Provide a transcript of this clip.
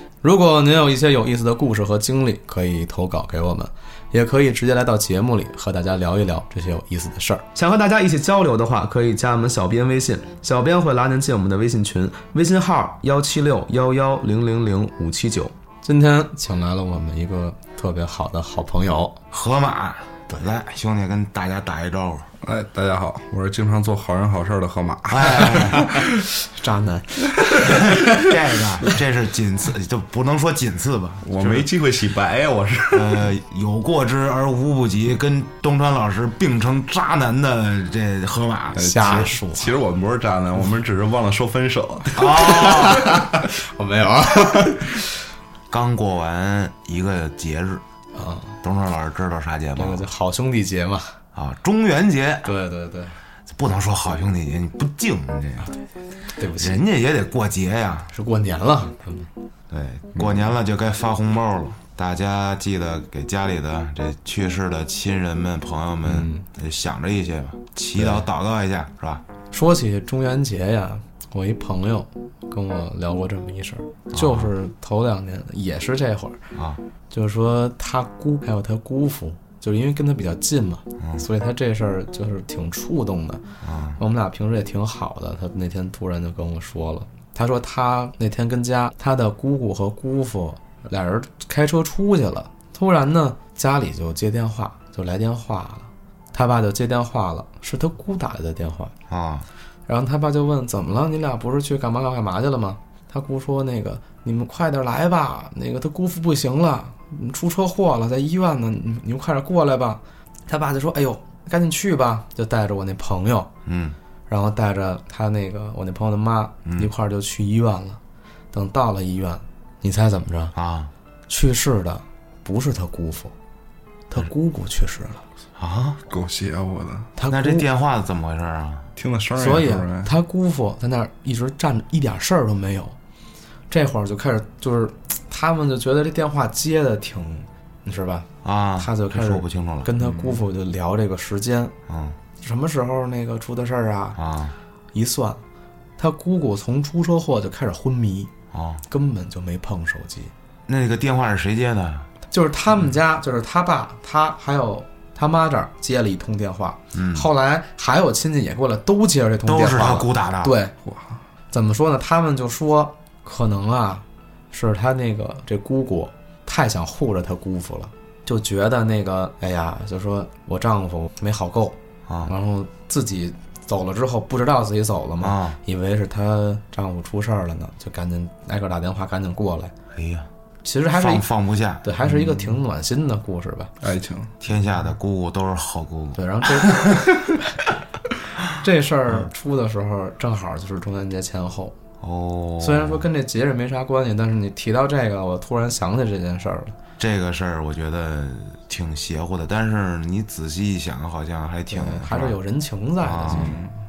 如果您有一些有意思的故事和经历，可以投稿给我们，也可以直接来到节目里和大家聊一聊这些有意思的事儿。想和大家一起交流的话，可以加我们小编微信，小编会拉您进我们的微信群，微信号幺七六幺幺零零零五七九。今天请来了我们一个特别好的好朋友，河马，来，兄弟跟大家打一招呼。哎，大家好，我是经常做好人好事儿的河马。 哎，渣男。 这个 这是仅次，就不能说仅次吧，我没机会洗白呀，我是。呃，有过之而无不及，跟东川老师并称渣男的这河马。瞎其实说 其实我们不是渣男，我们只是忘了说分手。我没有 啊。哦 刚过完一个节日啊，东川老师知道啥节那吗个？叫好兄弟节嘛。啊，中元节，对对对，不能说好兄弟节，你不敬你对不这，起，人家也得过节呀。是过年了。对，过年了就该发红包了，大家记得给家里的这去世的亲人们、朋友们嗯呃想着一些吧，祈祷祷告一下，是吧？说起中元节呀，我一朋友跟我聊过这么一事儿，就是头两年也是这会儿，啊，就是说他姑还有他姑父，就是因为跟他比较近嘛，所以他这事儿就是挺触动的。我们俩平时也挺好的，他那天突然就跟我说了，他说他那天跟家他的姑姑和姑父俩人开车出去了，突然呢家里就接电话，就来电话了，他爸就接电话了，是他姑打来的电话。啊，然后他爸就问：“怎么了？你俩不是去干嘛干嘛干嘛去了吗？”他姑说：“那个，你们快点来吧，那个他姑父不行了，嗯出车祸了，在医院呢，你你们快点过来吧。”他爸就说：“哎呦，赶紧去吧！”就带着我那朋友，嗯，然后带着他那个我那朋友的妈一块儿就去医院了。等到了医院，你猜怎么着？啊去世的不是他姑父，他嗯姑姑去世了。啊， 狗血啊，我的！他那这姑电话怎么回事啊？听的声儿也所以出不来他姑父在那儿一直站着，一点事儿都没有。这会儿就开始就是，他们就觉得这电话接的挺，是吧？啊，他就这开始说不清楚了，跟他姑父就聊这个时间，嗯什么时候那个出的事儿啊？啊一算，他姑姑从出车祸就开始昏迷，啊，根本就没碰手机。那个电话是谁接的？就是他嗯们家，就是他爸、他还有他妈这儿接了一通电话，后来还有亲戚也过来，都接着这通电话嗯都了，是他姑打的。，对，怎么说呢？他们就说，可能啊，是他那个这姑姑太想护着他姑父了，就觉得那个，哎呀，就说我丈夫没好够啊，然后自己走了之后不知道自己走了嘛，啊以为是她丈夫出事儿了呢，就赶紧挨个打电话，赶紧过来。哎呀，其实还是一放嗯放不下，对，还是一个挺暖心的故事吧。爱情，天下的姑姑都是好姑姑。对，然后这 这事儿出的时候，正好就是中元节前后。哦，虽然说跟这节日没啥关系，但是你提到这个，我突然想起这件事儿了。这个事儿我觉得挺邪乎的，但是你仔细一想，好像还挺啊嗯还是有人情在的，其实。